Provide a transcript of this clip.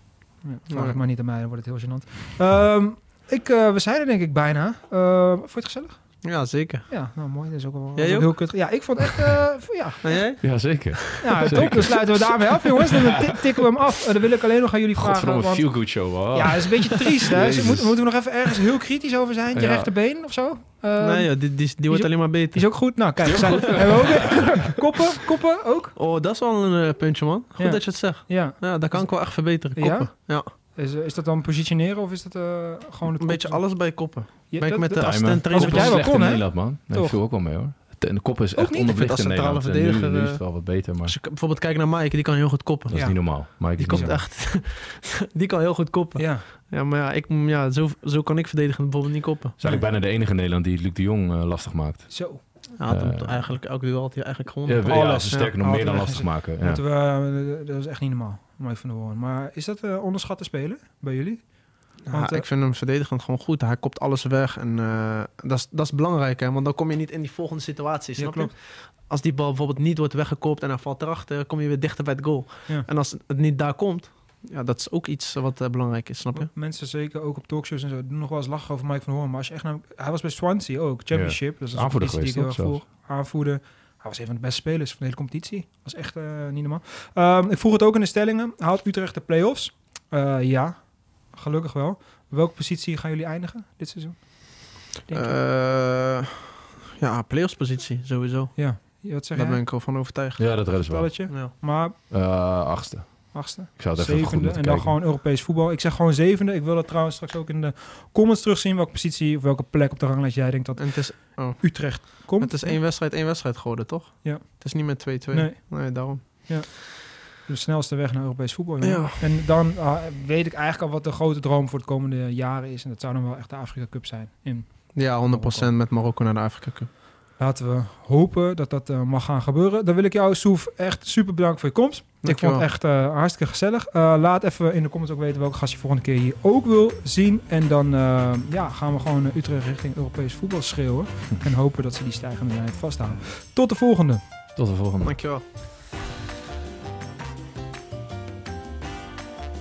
Ja, vraag het maar niet aan mij, dan wordt het heel gênant. Ehm, ik, eh, we zijn er denk ik bijna. Eh, vond je het gezellig? Ja, zeker. Ja, nou mooi. Dat is ook wel Jij was ook ook? heel kut. Ja, ik vond echt... eh, v- ja, En jij? Ja, zeker. ja top. Zeker. Dan sluiten we daarmee af, jongens. Dan ti- tikken we hem af. Eh, dan wil ik alleen nog aan jullie vragen. Godverdomme, Want, ja, feel-good show. Ah, wow. dat is een beetje triest. Hè? Dus Jezus. moet- moeten we nog even ergens heel kritisch over zijn? Je Ja. rechterbeen of zo? Eh, nee, joh, die, die, die wordt ook- alleen maar Die beter. is ook goed. Nou, kijk. we Zijn, hebben we ook, koppen, koppen ook. Oh, dat is wel een eh, puntje, man. Goed Ja. dat je het zegt. Ja. Ja, daar kan ik wel echt verbeteren. Ja? Koppen. Dus- Ja? Is, eh, is dat dan positioneren of is dat eh, gewoon... het Een beetje koppen? alles bij koppen. Ja, ben ik dat- met de dat- Timer. assistent Als trainer. het jij wel Slecht kon, in hè? Nederland, man. Nee, Toch? ik viel ook wel mee, hoor. De, de kop is echt Ook niet? onderbelicht Als in centrale Nederland. En nu- nu, verdediger, eh, is het wel wat beter, maar Als je k- bijvoorbeeld kijkt naar Mike, die kan heel goed koppen. dat is Ja. niet normaal. Maar ik Die, is komt echt, die kan heel goed koppen. Ja, Ja. maar ja, ik, ja zo, zo kan ik verdedigen bijvoorbeeld niet koppen. is eigenlijk bijna de enige Nederland die Luc de Jong eh, lastig maakt. Zo. Hij had hem Eh. toch eigenlijk elke duel had hij eigenlijk Ja, gewonnen. we- Alles. ja, ze sterker nog Ja, meer dan altijd lastig maken. Ja. Moeten we, eh, dat is echt niet normaal. Mooi van de horen. Maar is dat eh onderschatte spelen bij jullie? Ja, Want, eh, Nou, ik vind hem verdedigend gewoon goed. Hij kopt alles weg. En eh, dat, is, dat is belangrijk, hè? want dan kom je niet in die volgende situatie. Snap je? klopt. Als die bal bijvoorbeeld niet wordt weggekopt en hij valt erachter, kom je weer dichter bij het goal. Ja. En als het niet daar komt, ja, dat is ook iets eh, wat eh, belangrijk is. Snap je? Mensen zeker ook op talkshows en zo doen nog wel eens lachen over Mike van Hoorn. Maar als je echt naar, hij was bij Swansea ook, Championship. Dat is een Aanvoerder competitie die ik geweest, heel erg toch, volg. Aanvoerder. Hij was een van de beste spelers van de hele competitie. Dat was echt eh, niet normaal. Ehm, ik vroeg het ook in de stellingen. Haalt Utrecht de play-offs? Eh, ja, gelukkig wel. Welke positie gaan jullie eindigen dit seizoen? Denk je? Eh, ja, playoffspositie sowieso. ja, Ja, wat zeg Daar ben jij? ik wel van overtuigd. ja, dat redden ze wel. Spelletje. Ja. Maar Eh, achtste. achtste. Ik zou het even goed zevende moeten en dan kijken. gewoon Europees voetbal. Ik zeg gewoon zevende. Ik wil dat trouwens straks ook in de comments terugzien welke positie of welke plek op de ranglijst jij denkt dat En het is, Utrecht komt. het is één wedstrijd, één wedstrijd geworden, toch? Ja. Het is niet met 2-2. Nee. Nee, daarom. Ja. de snelste weg naar Europees voetbal. jongen. Ja. En dan ah, weet ik eigenlijk al wat de grote droom voor de komende jaren is. En dat zou dan wel echt de Afrika Cup zijn. In ja, 100% met Marokko naar de Afrika Cup. Laten we hopen dat dat eh, mag gaan gebeuren. Dan wil ik jou, Soef, echt super bedanken voor je komst. Ik vond Dankjewel. het echt eh, hartstikke gezellig. Eh, laat even in de comments ook weten welke gast je volgende keer hier ook wil zien. En dan eh, ja, gaan we gewoon eh, Utrecht richting Europees voetbal schreeuwen. En hopen dat ze die stijgende lijn vasthouden. Tot de volgende. Tot de volgende. Dankjewel.